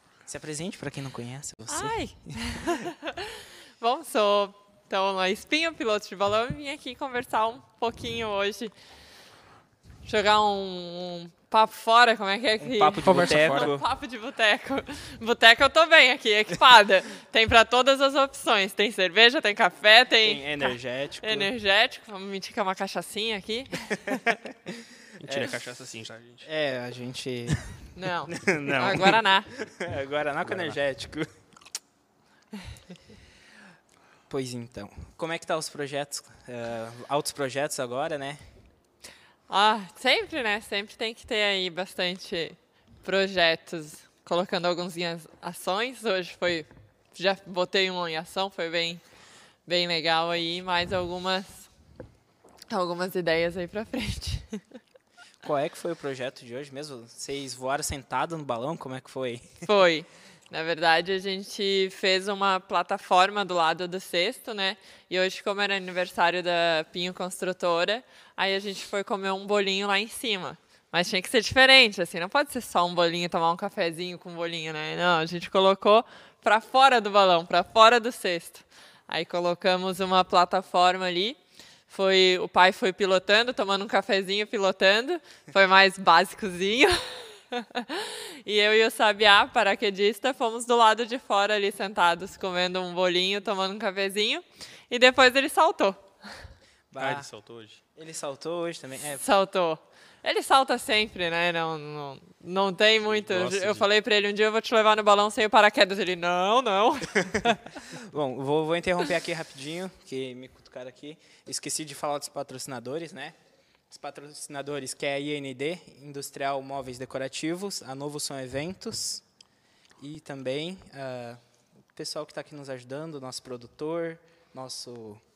Se apresente para quem não conhece você. Ai! Bom, sou então Laís Pinho, piloto de balão, e vim aqui conversar um pouquinho hoje. Jogar um, um papo fora, como é que é que. Um papo de Conversa Um boteco. papo de boteco. Boteco eu tô bem aqui, equipada. tem pra todas as opções. Tem cerveja, tem café, tem, Tem é energético. energético. Vamos mentir que é uma cachaçinha aqui? É. Mentira, cachaça assim já, gente. É, a gente... Não. não. Ah, Guaraná. Guaraná com Guaraná. energético. Pois então. Como é que tá os projetos? Ah, altos projetos agora, né? Ah, sempre, né? Sempre tem que ter aí bastante projetos, colocando algumas ações. Hoje foi, já botei um em ação, foi bem, bem legal aí, mais algumas, algumas ideias aí pra frente. Qual é que foi o projeto de hoje mesmo? Vocês voaram sentado no balão? Como é que foi? Foi. Na verdade, a gente fez uma plataforma do lado do cesto, né? E hoje, como era aniversário da Pinho Construtora, aí a gente foi comer um bolinho lá em cima. Mas tinha que ser diferente, assim, não pode ser só um bolinho, tomar um cafezinho com um bolinho, né? Não, a gente colocou para fora do balão, para fora do cesto. Aí colocamos uma plataforma ali. Foi, o pai foi pilotando, tomando um cafezinho, pilotando. Foi mais básicozinho. E eu e o Sabiá, paraquedista, fomos do lado de fora ali sentados, comendo um bolinho, tomando um cafezinho. E depois ele saltou. Ah, Bah. ele soltou hoje. Ele saltou hoje também. É, Saltou. Ele salta sempre, né? Não, não, não tem muito. Gosta Eu de- falei pra ele, um dia eu vou te levar no balão sem o paraquedas. Ele, não, não. bom, vou, vou interromper aqui rapidinho, que me cutucaram aqui. Esqueci de falar dos patrocinadores, né? Os patrocinadores que é a IND, Industrial Móveis Decorativos, a Novo São Eventos e também ah, o pessoal que está aqui nos ajudando, nosso produtor, nosso,